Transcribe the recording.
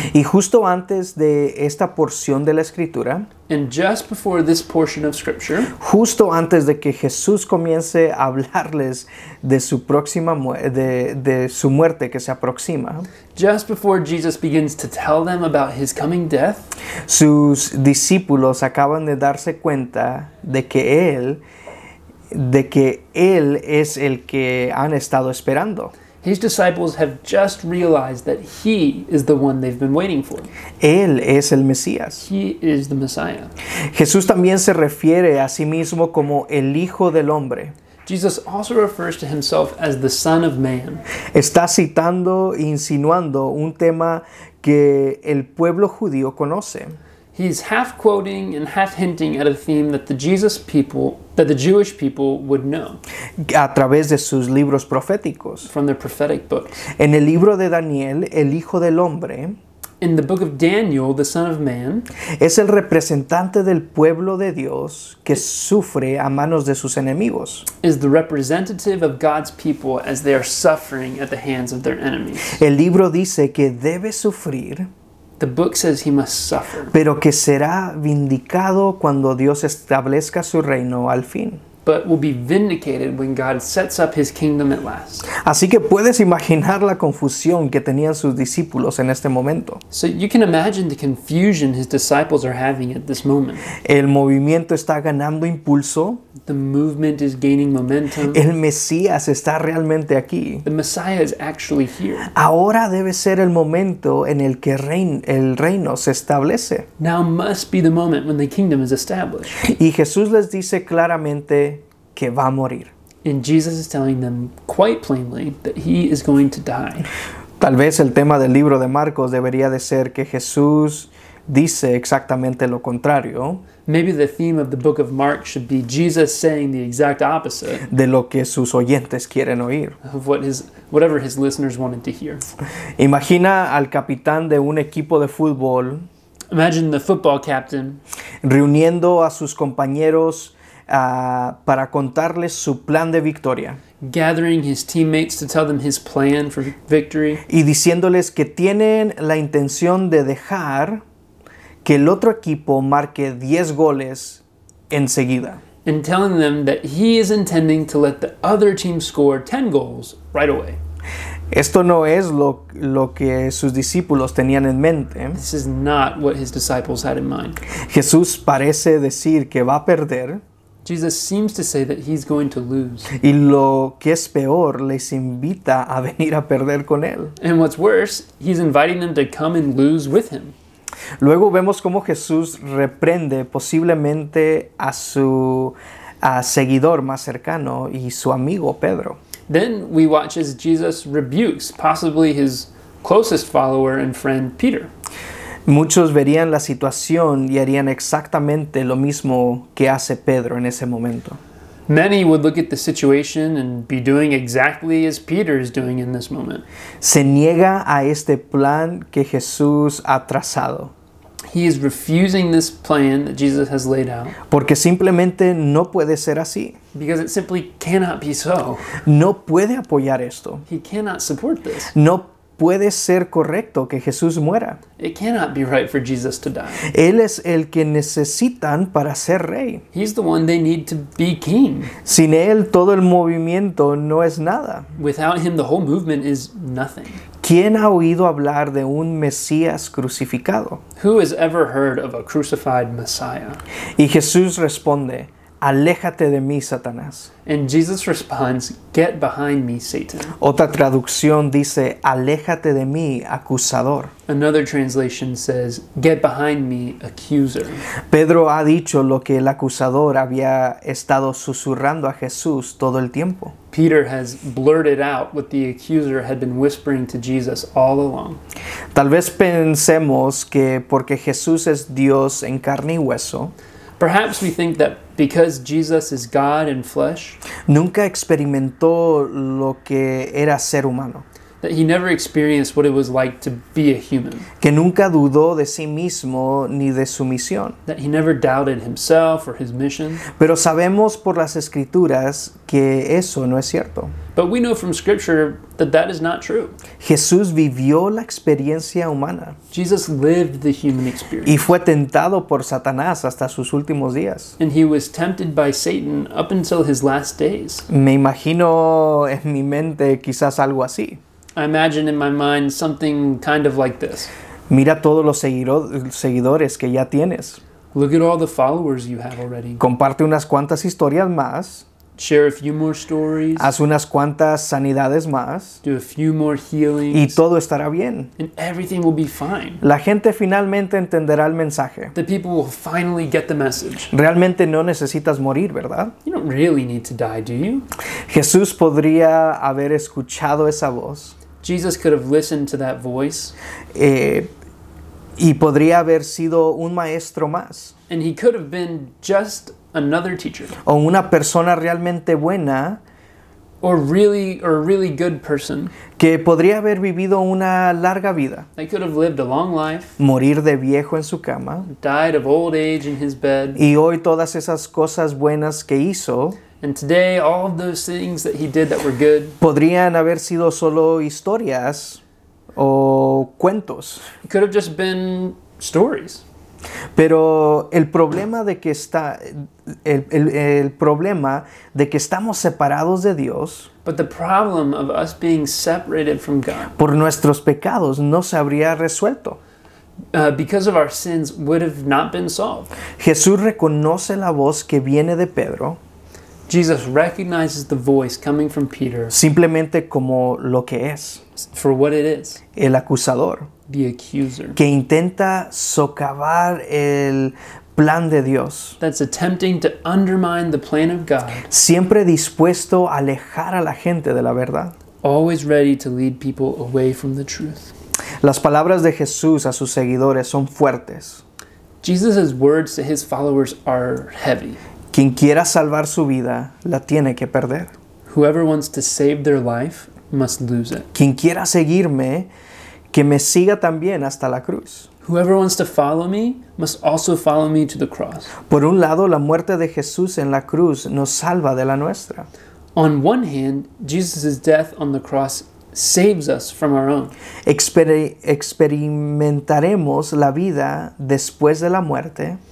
Y justo antes de esta porción de la escritura, And just before this portion of scripture, justo antes de que Jesús comience a hablarles de su próxima mu- de, de su muerte que se aproxima, Just before Jesus begins to tell them about his coming death, sus discípulos acaban de darse cuenta de que él de que él es el que han estado esperando. His disciples have just realized that he is the one they've been waiting for. Él es el Mesías. He is the Messiah. Jesús también se refiere a sí mismo como el Hijo del Hombre. Jesus also refers to himself as the Son of Man. Está citando e insinuando un tema que el pueblo judío conoce. He's half quoting and half hinting at a theme that the Jesus people, that the Jewish people would know a través de sus libros proféticos. from their prophetic books. En el libro de Daniel, el Hijo del Hombre In the book of Daniel, the Son of Man es el representante del pueblo de Dios que sufre a manos de sus enemigos. is the representative of God's people as they are suffering at the hands of their enemies. El libro dice que debe sufrir, The book says he must suffer, pero que será vindicado cuando Dios establezca su reino al fin. but will be vindicated when God sets up his kingdom at last. Así que puedes imaginar la confusión que tenían sus discípulos en este momento. So you can imagine the confusion his disciples are having at this moment. El movimiento está ganando impulso, The movement is gaining momentum. el Mesías está realmente aquí. The Messiah is actually here. Ahora debe ser el momento en el que rein- el reino se establece. Now must be the moment when the kingdom is established. Y Jesús les dice claramente que va a morir. And Jesus is telling them quite plainly that he is going to die. Tal vez el tema del libro de Marcos debería de ser que Jesús dice exactamente lo contrario Maybe the theme of the book of Mark should be Jesus saying the exact opposite de lo que sus oyentes quieren oír. of what his whatever his listeners wanted to hear. Imagina al capitán de un equipo de fútbol Imagine the football captain reuniendo a sus compañeros ah, para contarles su plan de victoria gathering his teammates to tell them his plan for victory y diciéndoles que tienen la intención de dejar que el otro equipo marque 10 goles enseguida. and telling them that he is intending to let the other team score 10 goals right away. Esto no es lo, lo que sus discípulos tenían en mente. This is not what his disciples had in mind. Jesús parece decir que va a perder Jesus seems to say that he's going to lose. y lo que es peor, les invita a venir a perder con él. And what's worse, he's inviting them to come and lose with him. Luego vemos cómo Jesús reprende posiblemente a su a seguidor más cercano y su amigo Pedro. Then we watch as Jesus rebukes possibly his closest follower and friend Peter. Muchos verían la situación y harían exactamente lo mismo que hace Pedro en ese momento. Many would look at the situation and be doing exactly as Peter is doing in this moment. Se niega a este plan que Jesús ha trazado, He is refusing this plan that Jesus has laid out porque simplemente no puede ser así. because it simply cannot be so. No puede apoyar esto. He cannot support this. No puede ser correcto que Jesús muera. It cannot be right for Jesus to die. Él es el que necesitan para ser rey. He's the one they need to be king. Sin él todo el movimiento no es nada. Without him, the whole movement is nothing. ¿Quién ha oído hablar de un Mesías crucificado? Who has ever heard of a crucified Messiah? Y Jesús responde, aléjate de mí, Satanás. And Jesus responds, Get behind me, Satan. Otra traducción dice, aléjate de mí, acusador. Another translation says, Get behind me, accuser. Pedro ha dicho lo que el acusador había estado susurrando a Jesús todo el tiempo. Peter has blurted out what the accuser had been whispering to Jesus all along. Tal vez pensemos que porque Jesús es Dios en carne y hueso, Perhaps we think that because Jesus is God in flesh, nunca experimentó lo que era ser humano. that he never experienced what it was like to be a human, que nunca dudó de sí mismo ni de su misión. that he never doubted himself or his mission. Pero sabemos por las escrituras que eso no es cierto. But we know from Scripture that that is not true. Jesús vivió la experiencia humana Jesus lived the human experience, y fue tentado por Satanás hasta sus últimos días. and he was tempted by Satan up until his last days. Me imagino en mi mente quizás algo así. I imagine in my mind something kind of like this Mira todos los seguiro- seguidores que ya tienes. Look at all the followers you have already. Comparte unas cuantas historias más share a few more stories, haz unas cuantas sanidades más do a few more y healings, todo estará bien. and everything will be fine. La gente finalmente entenderá el mensaje. The people will finally get the message. Realmente no necesitas morir, ¿verdad? You don't really need to die, do you? Jesús podría haber escuchado esa voz Jesus could have listened to that voice, eh, y podría haber sido un maestro más and he could have been just another teacher o una persona realmente buena or really or a really good person. que podría haber vivido una larga vida, They could have lived a long life, morir de viejo en su cama died of old age in his bed, y hoy todas esas cosas buenas que hizo and today all of those things that he did that were good podrían haber sido solo historias o cuentos. could have just been stories. Pero el problema de que está el, el- el problema de que estamos separados de Dios But the problem of us being separated from God por nuestros pecados no se habría resuelto. uh, because of our sins would have not been solved. Jesús reconoce la voz que viene de Pedro Jesus recognizes the voice coming from Peter simplemente como lo que es, for what it is el acusador, the accuser. que intenta socavar el plan de Dios, That's attempting to undermine the plan of God, siempre dispuesto a alejar a la gente de la verdad. always ready to lead people away from the truth. Las palabras de Jesús a sus seguidores son fuertes. Jesus' words to his followers are heavy. Quien quiera salvar su vida, la tiene que perder. Whoever wants to save their life must lose it. Quien quiera seguirme, que me siga también hasta la cruz. Whoever wants to follow me must also follow me to the cross. Por un lado, la muerte de Jesús en la cruz nos salva de la nuestra. On one hand, Jesus' death on the cross saves us from our own. Experi- experimentaremos la vida después de la muerte